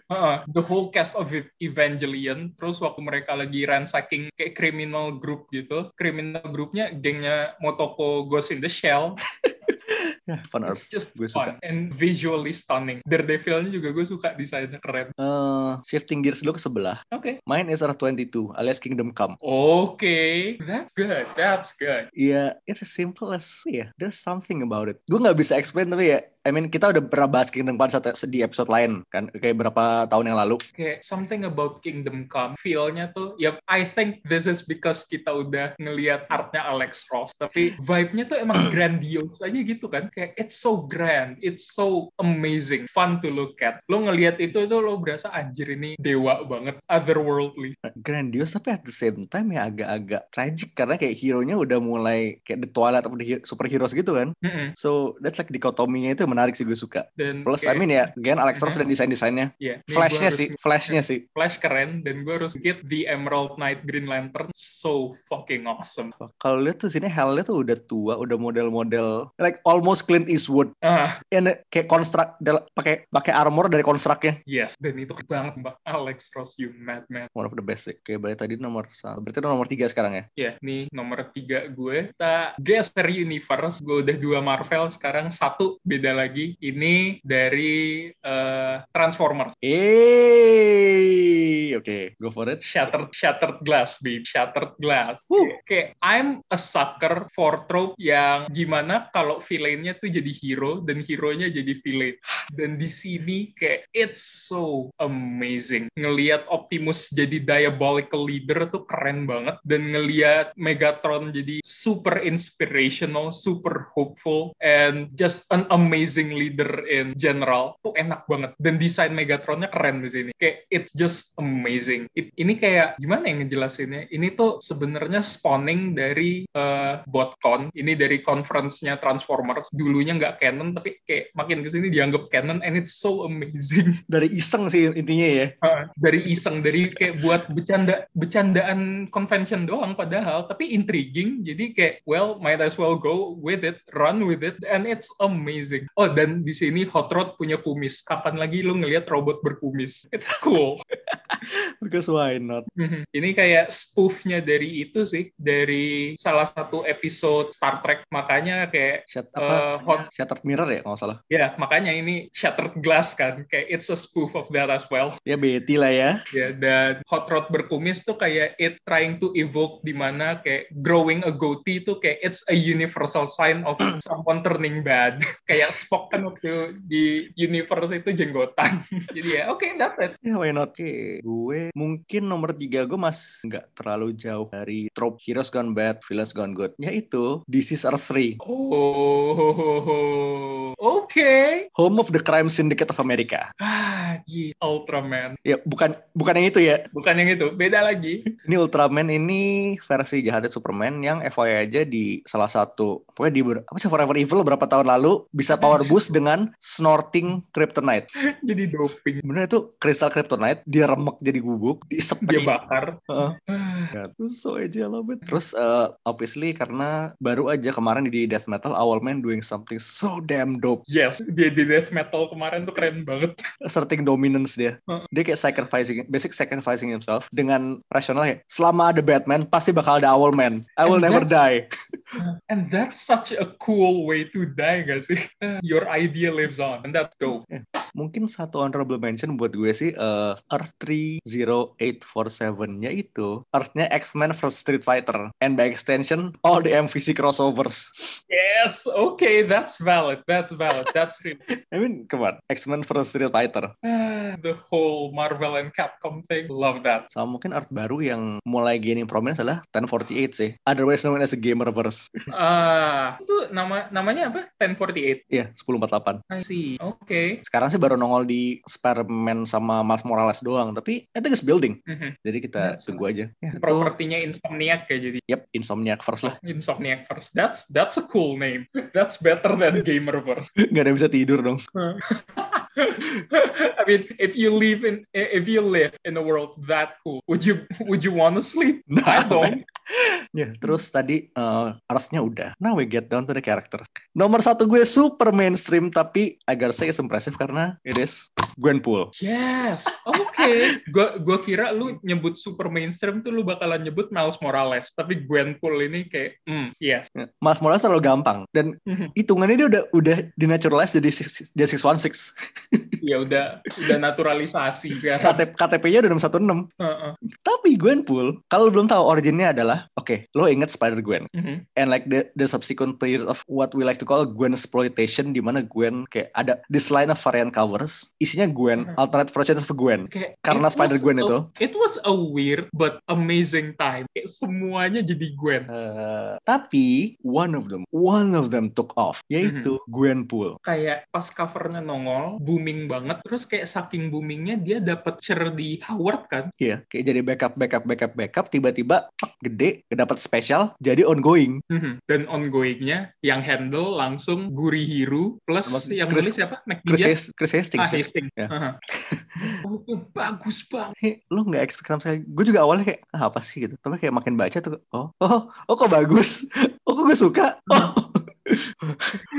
Heeh, the whole cast of Ev- Evangelion terus waktu mereka lagi ransacking kayak criminal group gitu criminal groupnya gengnya Motoko Ghost in the Shell Ya, Fun Earth. it's just Gue fun suka. and visually stunning Daredevil-nya juga gue suka desainnya keren Eh, shifting gears dulu ke sebelah. oke Mine is Earth 22 alias Kingdom Come. oke that's good that's good Iya, it's as simple as ya. there's something about it. Gue nggak bisa explain tapi ya, I mean kita udah pernah bahas Kingdom Come satu- di episode lain kan, kayak berapa tahun yang lalu. kayak something about Kingdom Come feel-nya tuh ya I think this is because kita udah ngelihat artnya Alex Ross tapi vibe-nya tuh emang grandiose aja gitu kan kayak it's so grand it's so amazing fun to look at lo ngelihat itu itu lo berasa anjir ini dewa banget otherworldly Grandiose tapi at the same time ya agak-agak tragic karena kayak hero-nya udah mulai kayak the Twilight atau the he- superheroes gitu kan. Mm-mm. So that's like dikotominya itu yang menarik sih gue suka. dan Plus I kayak- mean ya, again Alex Ross dan desain-desainnya. Iya. Nih, gua Flash-nya harus sih, flash-nya sih. Flash keren dan gue harus get the Emerald Knight Green Lantern so fucking awesome Kalau lihat tuh sini Hell-nya tuh udah tua, udah model-model like almost Clint Eastwood. ah And uh, kayak construct dal- pakai pakai armor dari konstruknya. yes dan itu keren banget mbak Alex Ross you madman One of the best sih. Kayak berarti tadi nomor sa- berarti itu nomor tiga sekarang ya. Ya, nih nomor tiga gue. Kita geser universe. Gue udah dua Marvel, sekarang satu beda lagi. Ini dari eh, Transformers. Eh, oke, go for it. Shattered, shattered glass, babe. Shattered glass. Woo. Oke, I'm a sucker for trope yang gimana kalau villainnya tuh jadi hero dan hero-nya jadi villain. Dan di sini kayak it's so amazing. Ngeliat Optimus jadi diabolical leader tuh keren banget. Dan ngeliat Megatron jadi super inspirational, super hopeful, and just an amazing leader in general. Tuh enak banget. Dan desain Megatronnya keren di sini. Kayak it's just amazing. It- ini kayak gimana yang ngejelasinnya? Ini tuh sebenarnya spawning dari eh, BotCon. Ini dari conference-nya Transformers. Dulunya nggak canon, tapi kayak makin kesini dianggap canon, and it's so amazing Dari iseng sih intinya ya. Ah, dari iseng dari kayak buat bercanda bercandaan convention doang padahal tapi intriguing jadi kayak well might as well go with it run with it and it's amazing oh dan di sini hot rod punya kumis kapan lagi lu ngelihat robot berkumis it's cool Because why not? Mhm. ini kayak spoofnya dari itu sih dari salah satu episode Star Trek makanya kayak Shut apa? eh, hot Shattered Mirror ya kalau nggak salah. ya makanya ini shattered glass kan kayak it's a spoof of that as well Ya Betty lah ya. Ya, dan hot rod berkumis tuh kayak it's trying to evoke di mana kayak growing a goatee tuh kayak it's a universal sign of someone turning bad. kayak Spock kan waktu di universe itu jenggotan. Jadi ya, oke, that's it. Ya why not? Oke, gua gue mungkin nomor tiga gue mas nggak terlalu jauh dari trope heroes gone bad, villains gone good. Yaitu This is Earth 3, Oh, oke. Home of the Crime Syndicate of America. Ah, gila. Ultraman. Ya bukan bukan yang itu ya. Bukan yang itu, beda lagi. Ini Ultraman ini versi jahatnya Superman yang FYI aja di salah satu pokoknya di ber- apa sih Forever Evil berapa tahun lalu bisa Hmm. power boost dengan snorting kryptonite. jadi doping. Bener itu kristal kryptonite dia remek jadi gubuk, Dia disepik. bakar. Heeh. Ah, Terus so aja love it. Terus eh, obviously karena baru aja kemarin di Death Metal Owl Man doing something so damn dope. Yes, dia di death metal kemarin tuh keren banget. Asserting dominance dia. Heeh. Dia kayak sacrificing, basic sacrificing himself dengan rasional ya. Selama ada Batman pasti bakal ada Owl Man. I will And never die. And that's such a cool way to die gak sih? Your idea lives on, and that's dope. Mungkin satu honorable mention buat gue sih eh, Earth 30847-nya itu Earth-nya X-Men versus Street Fighter and by extension all the MVC crossovers. Yes, okay, that's valid, that's valid, that's real. I mean, come on. X-Men versus Street Fighter. Ah, the whole Marvel and Capcom thing, love that. sama mungkin art baru yang mulai gaining prominence adalah 1048 sih. Otherwise known as a gamerverse. Ah, itu nama namanya apa? 1048. Iya, 1048. I see. Oke. Sekarang sih baru nongol di Spider-Man sama Miles Morales doang, tapi I think it's building. Mhm. Jadi kita That's tunggu aja. Ya, itu Propertinya Insomniac ya jadi. yep, Insomniac first lah. Insomniac first. That's that's a cool name. That's better than Gamerverse. Nggak ada yang bisa tidur dong. I mean, if you live in if you live in a world that cool, would you would you want to sleep? I Nah, don't. ya, terus tadi uh, nya udah. Now we get down to the character. Nomor satu gue super mainstream tapi agar saya impressive karena it is Gwenpool. Yes, oke. Gua gua kira lu nyebut super mainstream tuh lu bakalan nyebut Miles Morales, tapi Gwenpool ini kayak, hmm, yes. Ya, Miles Morales terlalu gampang dan Mhm. hitungannya dia udah udah dinaturalize jadi six- dia 616. Ya udah udah naturalisasi sekarang. KTP, KTP-nya udah 616. Heeh. Tapi Gwenpool, kalau belum tahu originnya adalah, oke, lo inget Spider-Gwen. Mhm. And like the, the subsequent period of what we like to call Gwen exploitation, di mana Gwen kayak ada this line of variant covers, isinya Gwen, Hmm. alternate version of Gwen. Kayak Karena it was Spider-Gwen a- itu. It was a weird but amazing time. Kayak semuanya jadi Gwen. Eh, tapi one of them, one of them took off, yaitu Hmm. Gwenpool. Kayak pas covernya nongol, booming banget. Terus kayak saking boomingnya dia dapat share di Howard kan? Iya, kayak jadi backup, backup, backup, backup, tiba-tiba tek, gede, dapat spesial, jadi ongoing. Mhm. Dan ongoingnya yang handle langsung Gurihiru plus Sama yang Chris- nulis siapa? Chris, McDidier? Hast- Chris Hastings. Ah, ya. Hastings. Ya. Aha. Oh, itu bagus banget. Hei, lo nggak expect sama sekali. Gue juga awalnya kayak "Ah, apa sih gitu. Tapi kayak makin baca tuh, oh, oh, oh kok bagus. Oh kok gue suka. Oh,